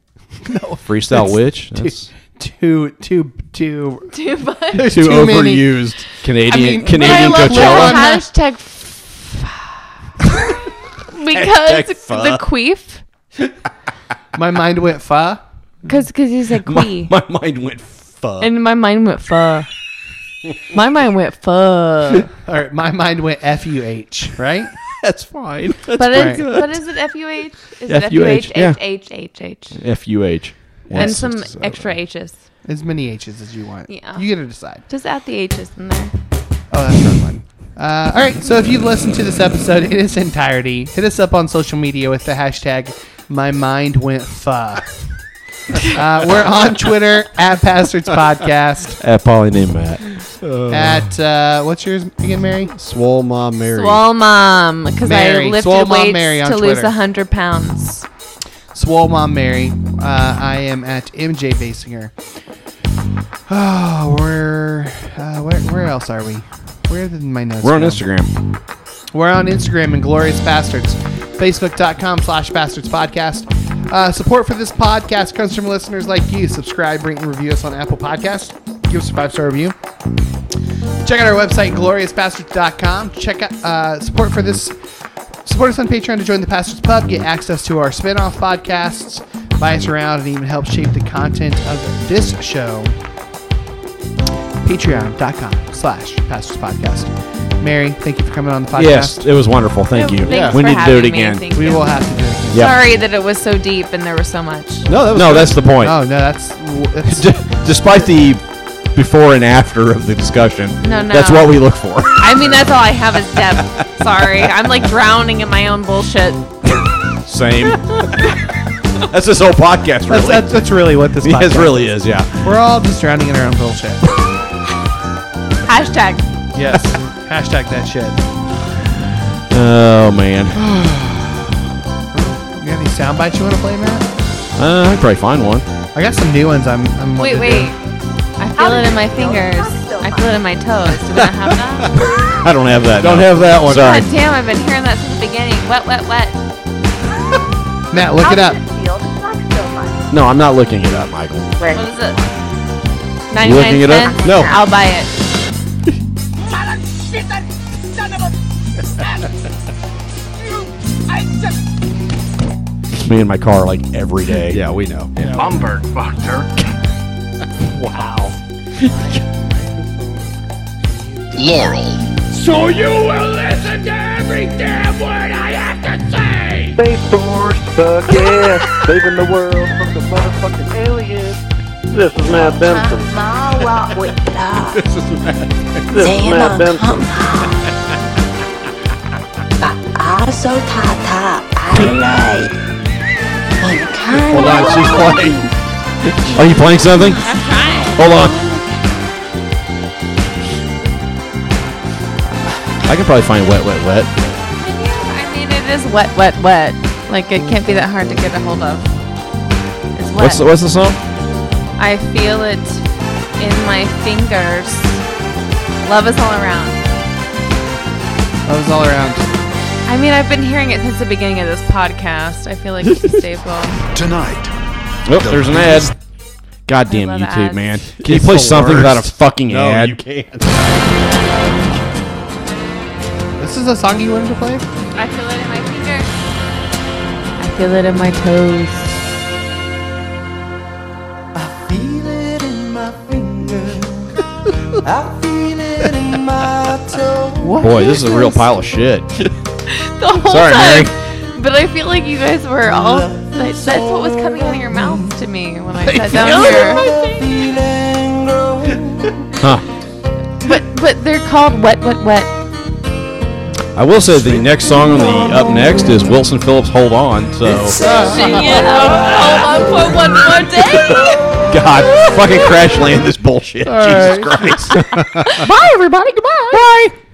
Freestyle witch. That's Two, two, two. Too much. There's Too, too many. overused. Canadian. I mean, But I Canadian love the Coachella. Coachella. hashtag f- because Hashtag pho. the queef. My mind went fuh. Because you said quee. My mind went fuck. and my mind went fuh. my mind went fuh. All right, my mind went fuh. Right? That's fine. That's But, it's, Right. but is it F-U-H? Is it F-U-H, F-U-H? yeah. H-H-H-H. F U H. And some extra H's. As many H's as you want. Yeah. You get to decide. Just add the H's in there. Oh, that's not one. Uh, all right, so if you've listened to this episode in its entirety, hit us up on social media with the hashtag My Mind Went Fuh. uh, we're on Twitter at Bastards Podcast. At polyname Matt. Oh. At uh, what's yours again, Mary? Swole Mom Mary. Swole mom, because I Mary. lifted Swole Mom weights Mary on to lose Twitter. lose hundred pounds. Swole Mom Mary. Uh, I am at MJ Basinger. Oh, we're uh, where, where else are we? Where did my notes? We're on go? Instagram. We're on Instagram and Glorious Bastards. Facebook.com slash Bastards Podcast. Uh, support for this podcast comes from listeners like you. Subscribe, rate, and review us on Apple Podcasts. Give us a five star review. Check out our website, gloriousbastards.com. Check out uh, support for this. Support us on Patreon to join the Pastors Pub, get access to our spin off podcasts, buy us around, and even help shape the content of this show. Patreon.com slash Pastors Podcast. Mary, thank you for coming on the podcast. Yes, it was wonderful. Thank No, you. Oh, thanks We for need to do it having me. again. Thank We you. will have to do it again. Yeah. Sorry that it was so deep and there was so much. No, that was No, good. that's the point. Oh no, that's that's D- Despite the before and after of the discussion, No, no. that's what we look for. I mean, that's all I have is depth. Sorry, I'm like drowning in my own bullshit. Same. that's this whole podcast, that's, really. that's, that's really what this Yes, podcast really is, yeah. We're all just drowning in our own bullshit. Hashtag. yes. Hashtag that shit. Oh, man. You got any sound bites you want to play, Matt? Uh, I can probably find one. I got some new ones. I'm. I'm Wait, wanting to wait. do. I feel it in my fingers. I feel it in my toes. Do we not have that? I don't have that. Don't no. have that one. Sorry. God damn, I've been hearing that since the beginning. Wet, wet, wet. Matt, look it up. No, I'm not looking it up, Michael. What is it? 99 Looking it up? cents? No. I'll buy it. It's me in my car like every day. Yeah, we know. Humbert Doctor. Wow. Laurel. So you will listen to every damn word I have to say! They forced the gas, saving the world from the motherfucking aliens. This is Matt Benson. Mama, This is Matt Benson. also Tata Adelaide. In Canada. Hold on, she's playing. Are you playing something? I'm trying. Hold on. I can probably find wet, wet, wet. I mean, it is wet, wet, wet. Like it can't be that hard to get a hold of. It's wet. What's the, what's the song? Oh, I feel it in my fingers. Love is all around. That was all around. I mean, I've been hearing it since the beginning of this podcast. I feel like it's a staple. Tonight. Oh, there's an ad. God damn YouTube, ads. man. Can you It's play the something without a worst. fucking No, ad? you can't. This is a song you wanted to play? I feel it in my fingers. I feel it in my toes. feel it in my fingers. I feel it in my toes. Boy, this is a real pile of shit. The whole Sorry, time. Mary. But I feel like you guys were all. That, that's what was coming out of your mouths to me when I sat down here. Huh. But but they're called wet, wet, wet. I will say the next song on the up next is Wilson Phillips' "Hold On." So, yeah, hold on for one more day. God, fucking crash land this bullshit. All Jesus right. Christ. Bye, everybody. Goodbye.